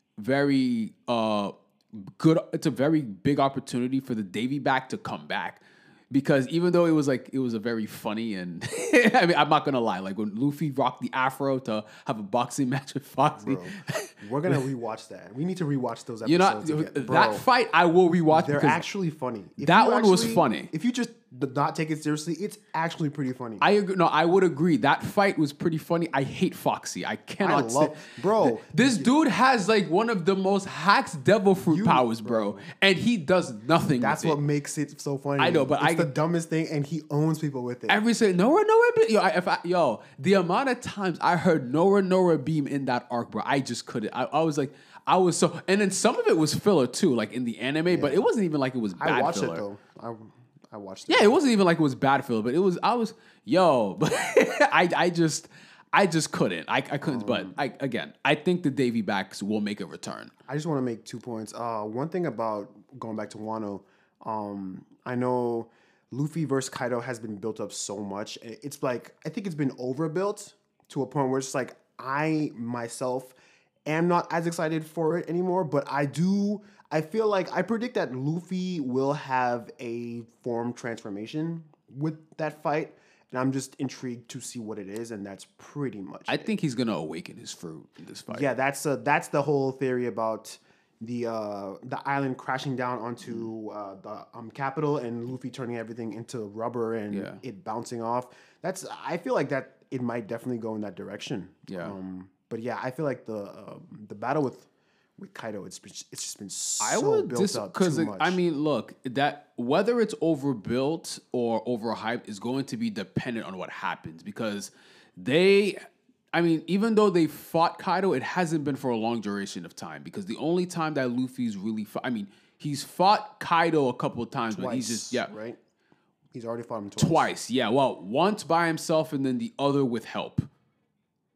very uh good it's a very big opportunity for the Davy back to come back because even though it was like it was a very funny and I mean I'm not gonna lie like when Luffy rocked the afro to have a boxing match with Foxy Bro, we're gonna rewatch that. We need to rewatch those episodes. you know that fight I will rewatch they're actually funny. If That one was funny. If you just not take it seriously, it's actually pretty funny. I agree. No, I would agree. That fight was pretty funny. I hate Foxy. I cannot. I say- love- bro, This dude has like one of the most hacked devil fruit powers, bro, and he does nothing. That's what it. makes it so funny. I know, but it's I- the dumbest thing, and he owns people with it. Every say Noro Noro Beam. Yo, I, if I, yo, the amount of times I heard Noro Noro Beam in that arc, bro, I just couldn't. I, I was like, I was so, and then some of it was filler too, like in the anime, but it wasn't even like it was bad I watched filler. it though. I I watched it. Yeah, it wasn't even like it was bad filler, but it was. I was yo, but I I just I just couldn't. I, I couldn't. but Um, I again, I think the Davy backs will make a return. I just want to make two points. Uh, one thing about going back to Wano, um, I know Luffy versus Kaido has been built up so much. It's like I think it's been overbuilt to a point where it's like I myself am not as excited for it anymore. But I do. I feel like I predict that Luffy will have a form transformation with that fight, and I'm just intrigued to see what it is. And that's pretty much. I it. think he's gonna awaken his fruit in this fight. Yeah, that's uh, that's the whole theory about the uh, the island crashing down onto uh, the um, capital and Luffy turning everything into rubber and Yeah. it bouncing off. That's I feel like that it might definitely go in that direction. Yeah. Um, but yeah, I feel like the um the battle with with Kaido it's been, it's just been so I would built dis up too much. I mean, look, that whether it's overbuilt or overhyped is going to be dependent on what happens because they. I mean, even though they fought Kaido, it hasn't been for a long duration of time because the only time that Luffy's really fought, I mean, he's fought Kaido a couple of times, but he's just, yeah, right. He's already fought him twice. twice. Yeah, well, once by himself and then the other with help.